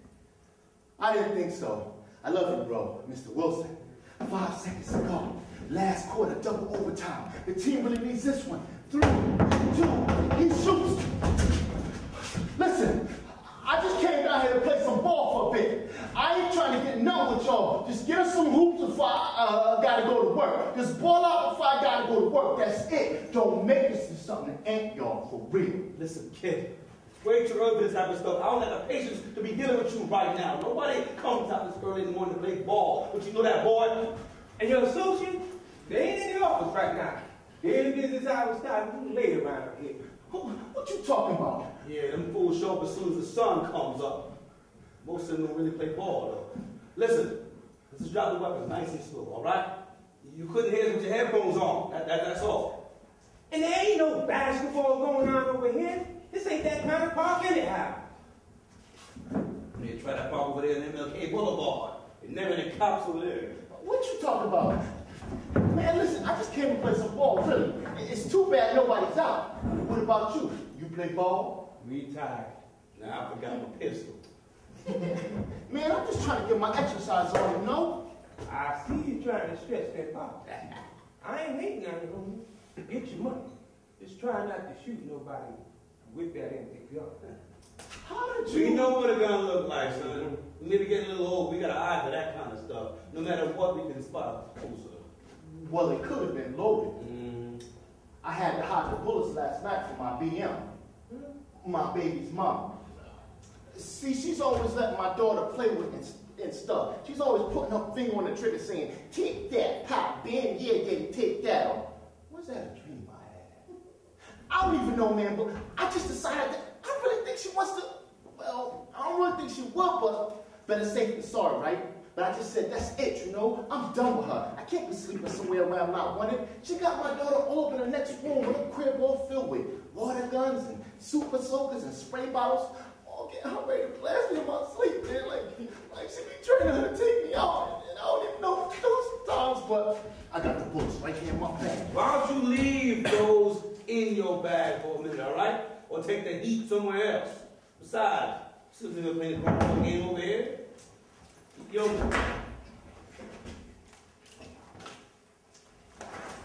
I didn't think so. I love you, bro, Mr. Wilson. Five seconds to go. last quarter, double overtime. The team really needs this one. Three, two, he shoots. Listen, I just came down here to play some ball for a bit. I ain't trying to get numb with y'all. Just get us some hoops before I uh, gotta go to work. Just ball out before I gotta go to work. That's it. Don't make this into something that ain't y'all for real. Listen, kid. Way too early for this type of stuff. I don't have the patience to be dealing with you right now. Nobody comes out this early in the morning to play ball. But you know that boy? And your associate, they ain't in the office right now. They're in business hours starting later around here. Who, what you talking about? Yeah, them fools show up as soon as the sun comes up. Most of them don't really play ball, though. Listen, just drop the weapons nice and slow, all right? You couldn't hear us with your headphones on. That, that, that's all. And there ain't no basketball going on over here. This ain't that kind of park anyhow. You try that park over there in MLK Boulevard. There's never any cops over there. What you talking about? Man, listen, I just came to play some ball, really. It's too bad nobody's out. What about you? You play ball? Retired. Now I forgot my pistol. Man, I'm just trying to get my exercise on, you know? I see you trying to stretch that box. I ain't hating on you, homie. Get your money. Just try not to shoot nobody with that empty gun. How did We you... know what a gonna look like, son. We need to get a little old. We got an eye for that kind of stuff. No matter what, we can spot a closer. Well, it could have been loaded. Mm. I had to hide the bullets last night for my BM. My baby's mom. See, she's always letting my daughter play with and, and stuff. She's always putting her finger on the trigger saying, take that, pop, Ben, yeah, daddy, take that. Or, was that a dream I had? I don't even know, man, but I just decided that I really think she wants to, well, I don't really think she would, but better safe than sorry, right? But I just said, that's it, you know? I'm done with her. I can't be sleeping somewhere where I'm not wanted. She got my daughter all in the next room with a crib all filled with water guns and super soakers and spray bottles. Her ready to blast me in my sleep, man. Like, like she be trying to take me out. And I don't even know what to do sometimes, but I got the bullets right here in my bag. Why don't you leave those in your bag for a minute, all right? Or take the heat somewhere else. Besides, since we're playing the ball game over here, yo,